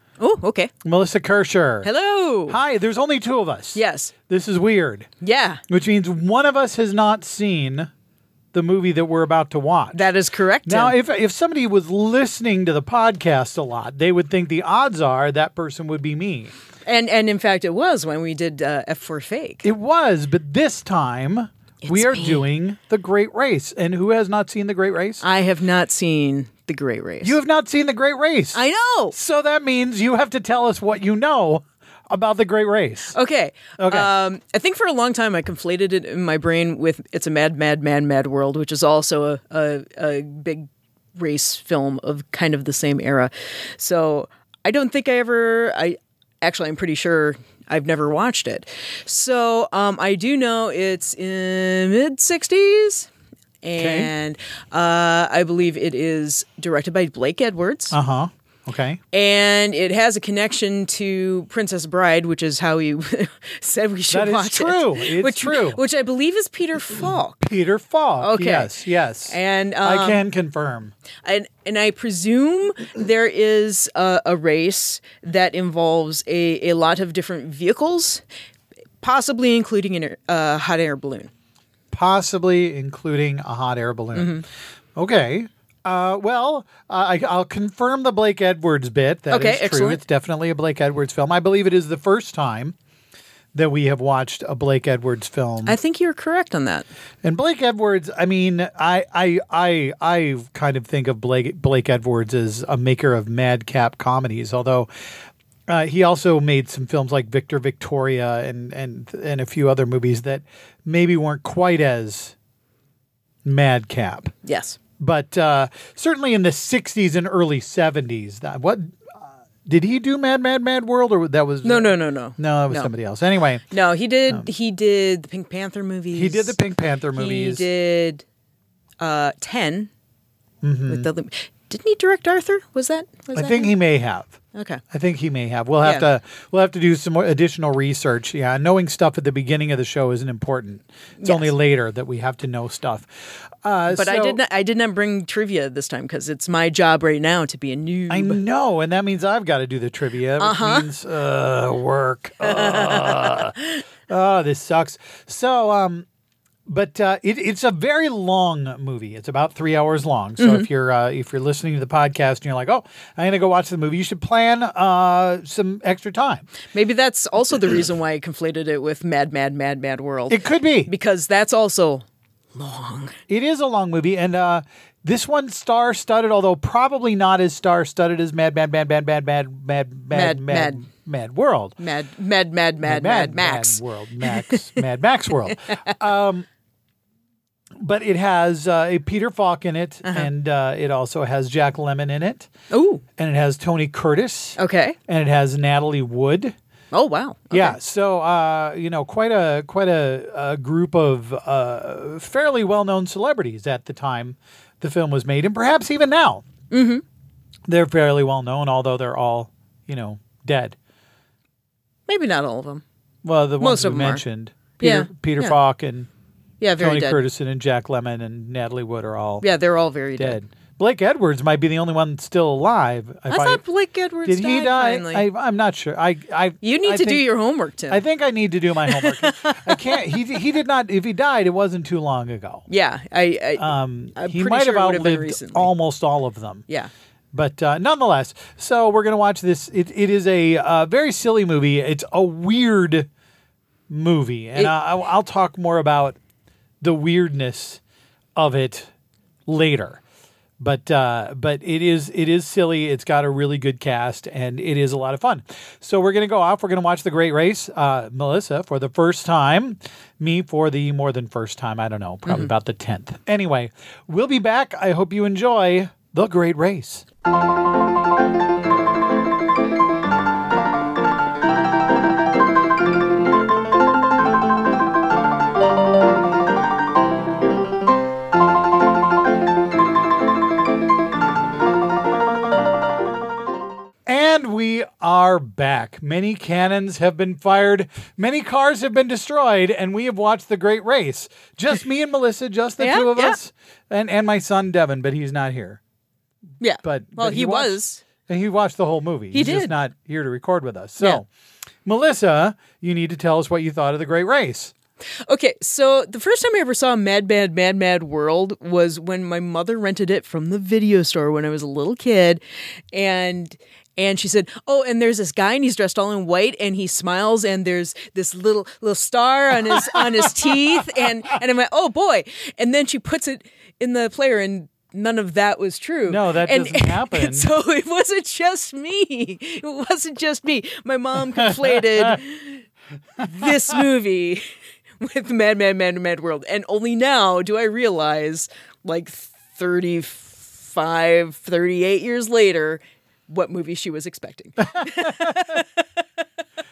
Oh, okay. Melissa Kirscher. Hello. Hi, there's only two of us. Yes. This is weird, Yeah. which means one of us has not seen the movie that we're about to watch. That is correct. now, Tim. if, if somebody was listening to the podcast a lot, they would think the odds are that person would be me. and and in fact, it was when we did uh, F4 Fake. It was, but this time we It's are me. doing The Great Race. And who has not seen The Great Race? I have not seen The Great Race. You have not seen The Great Race. I know. so that means you have to tell us what you know about The Great Race. Okay. Okay. Um, I think for a long time I conflated it in my brain with "It's a Mad, Mad, Mad, Mad World," which is also a a, a big race film of kind of the same era. So I don't think I ever. I actually I'm pretty sure I've never watched it. So um, I do know it's in mid '60s. And uh, I believe it is directed by Blake Edwards Uh huh. Okay. and it has a connection to Princess Bride, which is how he said we should That is watch true. it. It's which, true. Which I believe is Peter Falk, Peter Falk. Okay. Yes, yes. and um, I can confirm. and and I presume there is a, a race that involves a, a lot of different vehicles, possibly including an air- a hot air balloon. possibly including a hot air balloon. Mm-hmm. Okay. Uh, well, uh, I, I'll confirm the Blake Edwards bit. That is Okay, true. excellent. It's definitely a Blake Edwards film. I believe it is the first time that we have watched a Blake Edwards film. I think you're correct on that. and Blake Edwards, I mean, I, I, I, I kind of think of Blake Blake Edwards as a maker of madcap comedies, although. Uh, he also made some films like Victor Victoria and and and a few other movies that maybe weren't quite as madcap Yes. but uh, certainly in the 60s and early 70s that what uh, did he do mad mad mad world or that was No, no, no, no. no that was somebody else anyway No, he did. he did the Pink Panther movies. Um, he did the pink panther movies He did uh, 10 with the lim- didn't he direct Arthur? Was that? Was Mm-hmm. i that think him? he may have Okay. I think he may have. We'll have Yeah. to we'll have to do some more additional research. Yeah, knowing stuff at the beginning of the show isn't important. It's Yes. only later that we have to know stuff. Uh, But I so- did not. I did not bring trivia this time because it's my job right now to be a noob. I know, and that means I've got to do the trivia, which Uh-huh. means uh, work. Ugh. oh, this sucks. So, um, but uh, it, it's a very long movie. It's about three hours long. So Mm-hmm. if you're uh, if you're listening to the podcast and you're like, oh, I'm gonna go watch the movie, you should plan uh, some extra time. Maybe that's also the reason why I conflated it with Mad, Mad, Mad, Mad World It could be. because that's also It is a long movie, and uh, this one star studded, although probably not as star studded as Mad Mad Mad Mad Mad Mad Mad Mad Mad Mad, Mad. Mad World. Mad, Mad, Mad, Mad, Mad, Max. World, Max, Mad Max World. Um, but it has uh, a Peter Falk in it, Uh-huh. and uh, it also has Jack Lemon in it, Ooh. and it has Tony Curtis, Okay. and it has Natalie Wood. Oh wow. Okay. Yeah, so uh, you know, quite a quite a, a group of uh, fairly well known celebrities at the time the film was made, and perhaps even now. Mm-hmm. They're fairly well known, although they're all you know dead. Maybe not all of them. Well, the ones Most we of 'em are. mentioned, Peter Yeah, Peter yeah. Falk and Yeah. Very Tony dead. Curtison and Jack Lemmon and Natalie Wood are all Yeah, they're all very dead. dead. Blake Edwards midt be the only one still alive. If I thought Blake Edwards did he died die? finally. I, I'm not sure. I, I you need I to do think- your homework, Tim. I think I need to do my homework. I can't. He he did not. If he died, it wasn't too long ago. Yeah, I. I Um, I'm he pretty might sure it have would have been outlived recently. almost all of them. yeah, But uh, nonetheless, so we're going to watch this. It, it is a uh, very silly movie. It's a weird movie. And It- I, I'll- I'll talk more about the weirdness of it later. But uh, but it is it is silly. It's got a really good cast, and it is a lot of fun. So we're gonna go off. We're gonna watch the Great Race. Uh, Melissa for the first time, me for the more than first time. I don't know, probably about the tenth. Anyway, we'll be back. I hope you enjoy the Great Race. And And we are back. Many cannons have been fired, many cars have been destroyed, and we have watched the great race. Just me and Melissa, just the Yeah, two of yeah. us, and, and my son Devin, but he's not here. Yeah. But well, but he, watched- was. and He watched the whole movie. He he's just did. not here to record with us. So, Melissa, you need to tell us what you thought of the great race. Okay, so the first time I ever saw Mad Mad Mad Mad World was when my mother rented it from the video store when I was a little kid and and she said, "Oh, and there's this guy and he's dressed all in white and he smiles and there's this little little star on his on his teeth and and I'm like, "Oh boy." And then she puts it in the player and None of that was true. No, that and, doesn't happen. and so it wasn't just me. It wasn't just me. My mom conflated this movie with Mad Mad Mad Mad World, and only now do I realize, like 35, 38 years later, what movie she was expecting. And,